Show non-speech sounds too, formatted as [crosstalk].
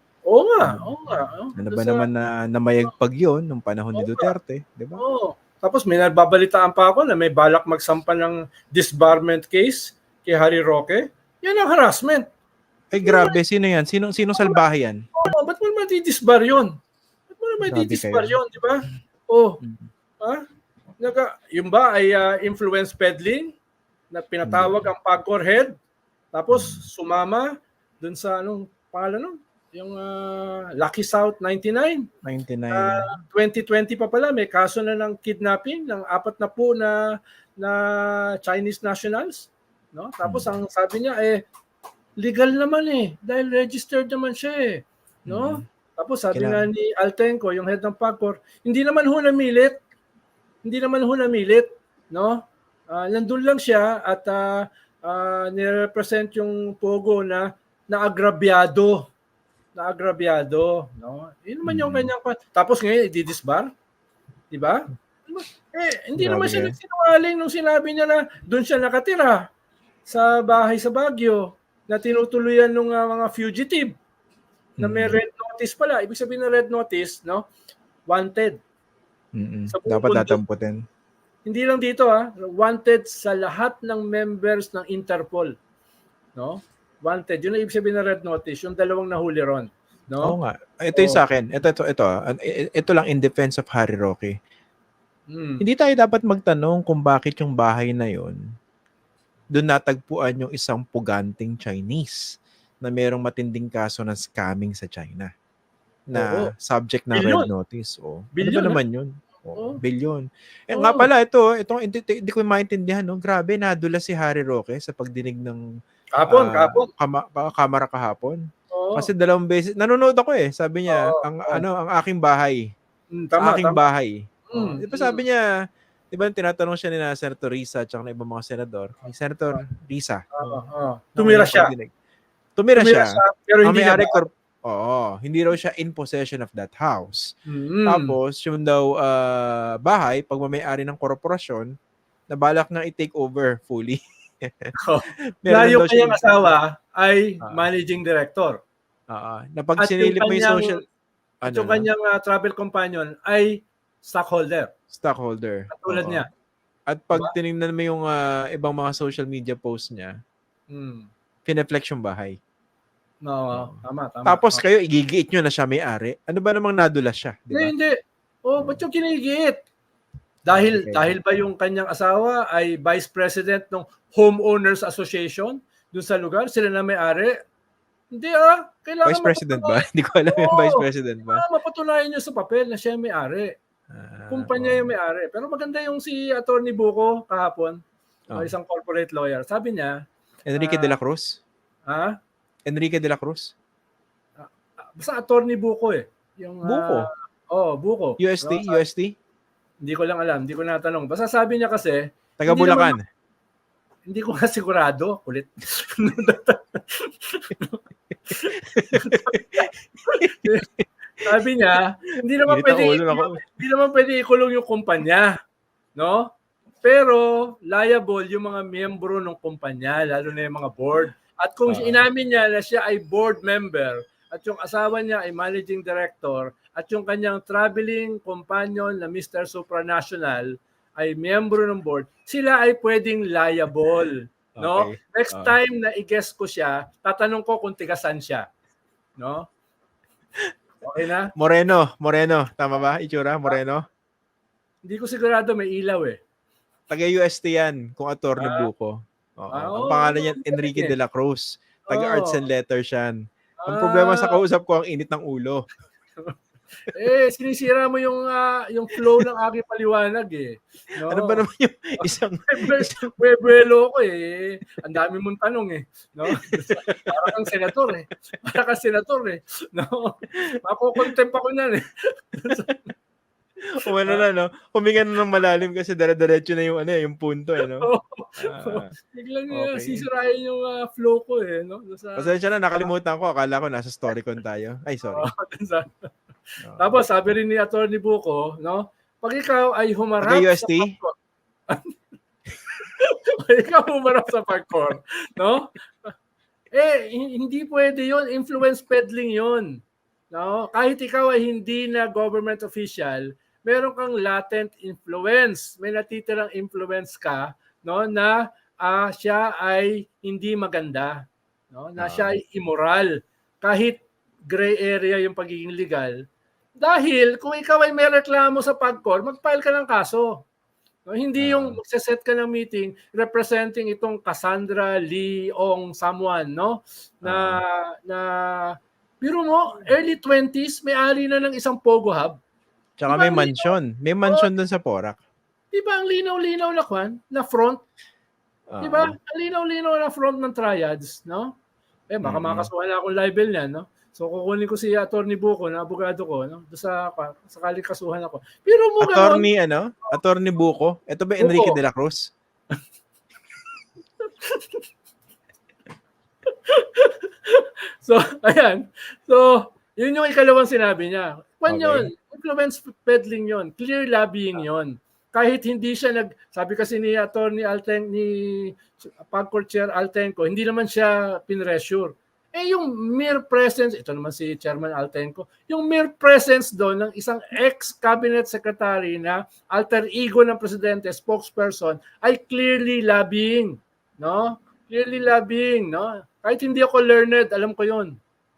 Oo nga, oo nga. oh. Ano ba sa- naman na namayagpag yun nung panahon ni Oo. Duterte, di ba? Oo. Tapos may nababalitaan pa ako na may balak magsampa ng disbarment case kay Harry Roque. Yan ang harassment. Ay grabe, sino yan? Sino sino salbahe yan? Oo, ba't mo naman didisbar yun? Ba't mo naman didisbar yun, di ba? Oh, Mm. ha? Yung ba ay ah, influence peddling na pinatawag ang Pagcor head tapos sumama dun sa anong pangalan nun? Yung ah, Lucky South 99. 99. Ah, 2020 pa pala may kaso na ng kidnapping ng apat na po na na Chinese nationals, no? Tapos ang sabi niya eh legal naman eh dahil registered naman siya eh, no? Mm. Tapos sabi Kailangan- nga ni Altenco, yung head ng PAGCOR, hindi naman ho namilit. Hindi naman ho namilit, no? Ah, nandun lang siya at ah, ah, nirepresent yung Pogo na naagrabyado. Naagrabyado, no? Yun naman yung Mhm. kanyang pa- Tapos ngayon i-disbar, 'di ba? Eh, hindi Grabe naman siya nagsinungaling nung sinabi niya na doon siya nakatira sa bahay sa Baguio na tinutuluyan ng mga fugitive na may Mm. red notice pala. Ibig sabihin ng red notice, no? Wanted. Mm-mm. Sa Dapat bundok. datamputin. Hindi lang dito ha, wanted sa lahat ng members ng Interpol. No? Wanted. Yun ang ibig sabihin ng red notice, yung dalawang nahuli ron. Oo No? nga. Ito yung Oo. sa akin. Ito, ito, ito. ah. Ito lang in defense of Harry Roque. Mm. Hindi tayo dapat magtanong kung bakit yung bahay na yon doon natagpuan yung isang puganting Chinese na merong matinding kaso ng scamming sa China na Oo. subject ng red notice. O. Ano Bilyon, ba naman yun? Oo. bilyon. Eh Oo. nga pala, ito, itong hindi, hindi ko maintindihan. No? Grabe, nadula si Harry Roque sa pagdinig ng Kapon, ah, kapon. kama- pa- kamera kahapon. Oo. Kasi dalawang beses, nanonood ako eh. Sabi niya, Oo, ang oo. ano, ang aking bahay. Mm, tama, aking tama. bahay. Mm, Oh, di ba sabi niya, di ba tinatanong siya ni na Senator Risa at ng ibang mga senador, ni Senator Risa. Oo, oh, oo. Tumira siya. Tumira, Tumira Tumira siya. siya, pero Ang hindi may-ari na. Oo, hindi raw siya in possession of that house. Mm. Tapos, yung daw ah, bahay, pag may-ari ng korporasyon, na balak na i-take over fully. [laughs] Oh. [laughs] Na yung daw siya- kanyang asawa ay Ah. managing director. Oo. na pag sinilip mo yung kanyang- social, At ano yung kanyang ah, travel companion ay stockholder. stockholder. Katulad Oo. niya. At pag Diba? tinignan mo yung ah, ibang mga social media posts niya, Mm. pineflex yung bahay. No, tama, tama. Tapos Oh. kayo, igigiit nyo na siya may-ari. Ano ba namang nadulas siya? Di Hindi, ba? hindi. Oh, ba't yung kinigiit? Dahil Okay. dahil ba yung kanyang asawa ay vice president ng Homeowners Association doon sa lugar, sila na may-ari? Hindi ah, kailangan Vice President ba? [laughs] Hindi ko alam yung. Vice President ba? Kailangan mapatunayan niyo sa papel na siya may-ari. Ah, Kumpanya oo. yung may-ari. Pero maganda yung si Attorney Buko kahapon, Oh. isang corporate lawyer. Sabi niya, Enrique ah, de la Cruz? ha? Enrique de la Cruz? Basta Attorney Buko eh. Yung, Buko? oh, Buko. USD? No? USD? Hindi ko lang alam, hindi ko natanong. Basta sabi niya kasi, Taga Hindi Bulacan? hindi ko nga sigurado. Kulit. [laughs] Sabi niya, hindi naman pwede, hindi naman pwede ikulong yung kumpanya. No? Pero liable yung mga miyembro ng kumpanya, lalo na yung mga board. At kung Ah. inamin niya na siya ay board member at yung asawa niya ay managing director at yung kanyang traveling companion na Mr. Supranational ay miyembro ng board, sila ay pwedeng liable. [laughs] No? Okay. Next Ah. time na i-guess ko siya, tatanong ko kung tigasan siya. No? Okay na? Moreno. Moreno. Tama ba? Itsura? Moreno? Hindi ko sigurado may ilaw eh. Taga UST yan. Kung attorney Ah. Buko. Oo. Ah, Ang oo, pangalan niya, Enrique de la Cruz. Taga Oo. Arts and Letters yan. Ang problema sa Ah, kausap ko, ang init ng ulo. [laughs] Eh, sinisira mo yung ah, yung flow ng aking paliwanag eh. No? Ano ba naman yung [laughs] isang... Buwelo ko eh. Ang dami mong tanong eh. No? [laughs] Para kang senator eh. Para kang senator eh. No? Makukontempt ako niyan eh. [laughs] Kung ano na, no? Huminga na ng malalim kasi dire-diretso na yung, ano, eh, yung punto, eh, no? [laughs] Ah, Biglang okay. Okay. sisirain yung ah, flow ko eh. No? Sa, pasensya na, nakalimutan ko. Akala ko nasa StoryCon tayo. Ay, sorry. Oo. [laughs] Tapos sabi rin ni Attorney Buko, no? Pag ikaw ay humarap Taga UST? sa ikaw humarap sa pagkor, no? Eh, hin- hindi pwede yon Influence peddling yon No? Kahit ikaw ay hindi na government official, meron kang latent influence. May natitirang influence ka no na ah, siya ay hindi maganda, no? Na Ah. siya ay immoral. Kahit gray area yung pagiging legal. Dahil kung ikaw ay may reklamo sa PAGCOR, mag-file ka ng kaso. No, hindi Ah. yung magse-set ka ng meeting representing itong Cassandra Lee Ong someone, no? Na na biro mo, early 20s, may-ari na ng isang Pogo Hub. Tsaka Diba, may mansion. May mansion dun sa Porac. Di ba ang linaw-linaw na kwan, na front? Di ba? Ang linaw-linaw na front ng triads, no? Eh, baka Mm. makasuhan na akong libel niyan, no? So, kukunin ko si Attorney Buko, na abogado ko, no? Doon sa, sakali kasuhan ako. Pero mo ganun, Attorney, ano? Attorney Buko. Ito ba Enrique Buko. de la Cruz? [laughs] So, ayan. So, yun yung ikalawang sinabi niya. Kwan Okay. yun, influence peddling yun, clear lobbying yun. Kahit hindi siya nag, sabi kasi ni Attorney Alten, ni Pagcourt Chair Altenco, hindi naman siya pinressure. Eh yung mere presence, ito naman si Chairman Altenco, yung mere presence doon ng isang ex-cabinet secretary na alter ego ng presidente, spokesperson, ay clearly lobbying. No? Clearly lobbying. No? Kahit hindi ako learned, alam ko yun.